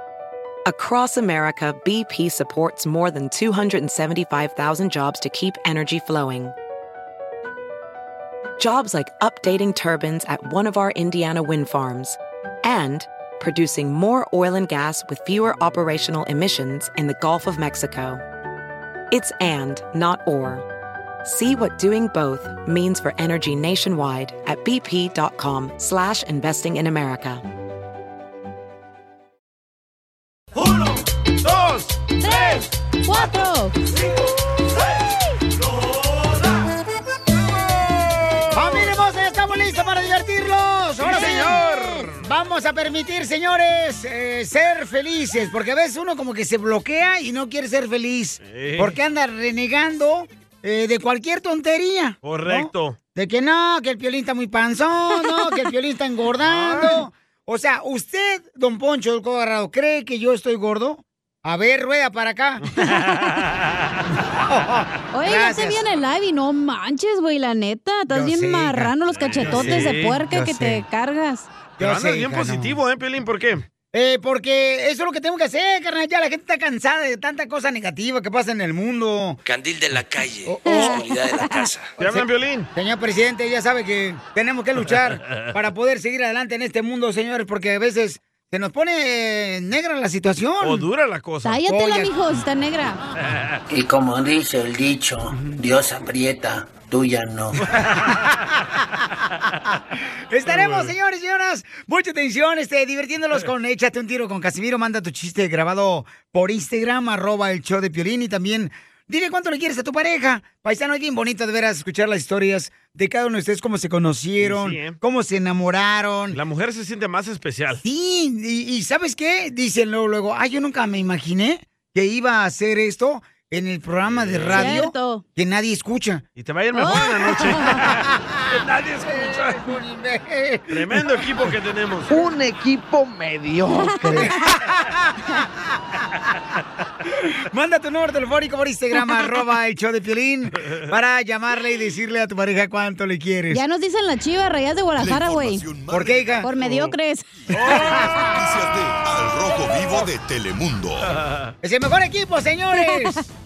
Across America, BP supports more than 275,000 jobs to keep energy flowing. Jobs like updating turbines at one of our Indiana wind farms and producing more oil and gas with fewer operational emissions in the Gulf of Mexico. It's and, not or. See what doing both means for energy nationwide at bp.com slash investing in America. Uno, dos, tres, ¡Cuatro! cinco, seis. ¡Lola! ¡Familia hermosa! ¡Estamos listos para divertirlos! ¡Ahora sí! señor! Vamos a permitir, señores, eh, ser felices, porque a veces uno como que se bloquea y no quiere ser feliz, Sí. porque anda renegando eh, de cualquier tontería. ¿no? Correcto. De que no, que el piolín está muy panzón, no, que el piolín está engordando. O sea, usted, don Poncho del Cogarrado, ¿cree que yo estoy gordo? A ver, rueda para acá. Oye, ya Gracias. te vi en el live y no manches, güey, la neta. Estás bien sé, hija. marrano los cachetotes Yo sé, de puerca yo que sé. te cargas. Yo Pero andas sé, bien hija, no. positivo, ¿eh, Pelín? ¿Por qué? Eh, porque eso es lo que tengo que hacer, carnal. Ya la gente está cansada de tanta cosa negativa que pasa en el mundo. Candil de la calle, Oh, oh. oscuridad de la casa. ¿Te hablan, Violín? Señor presidente, ya sabe que tenemos que luchar para poder seguir adelante en este mundo, señores, porque a veces se nos pone eh, negra la ¿O situación. dura la cosa? Cállatela, Oye. mijo, si está negra. Y como dice el dicho, Dios aprieta, tuya no. Estaremos, señores y señoras, mucha atención, este, divirtiéndolos Eh. con Échate un tiro con Casimiro. Manda tu chiste grabado por Instagram, arroba el show de Piolín y también... Dile cuánto le quieres a tu pareja. Paisano, es bien bonito de veras escuchar las historias de cada uno de ustedes, cómo se conocieron, Sí, sí, ¿eh? cómo se enamoraron, La mujer se siente más especial. Sí, y, y ¿sabes qué? Dicen luego, luego, ay, yo nunca me imaginé que iba a hacer esto en el programa de radio Cierto. que nadie escucha. Y te va a ir mejor en la noche. Que Nadie escucha. Tremendo equipo que tenemos. Un equipo mediocre. Manda tu número telefónico por Instagram, arroba el show de Piolín, para llamarle y decirle a tu pareja cuánto le quieres. Ya nos dicen las chivas rayas de Guadalajara, güey. ¿Por qué, hija? Oh. Por mediocres. Noticias de Al Rojo Vivo de Telemundo. Es el mejor equipo, señores.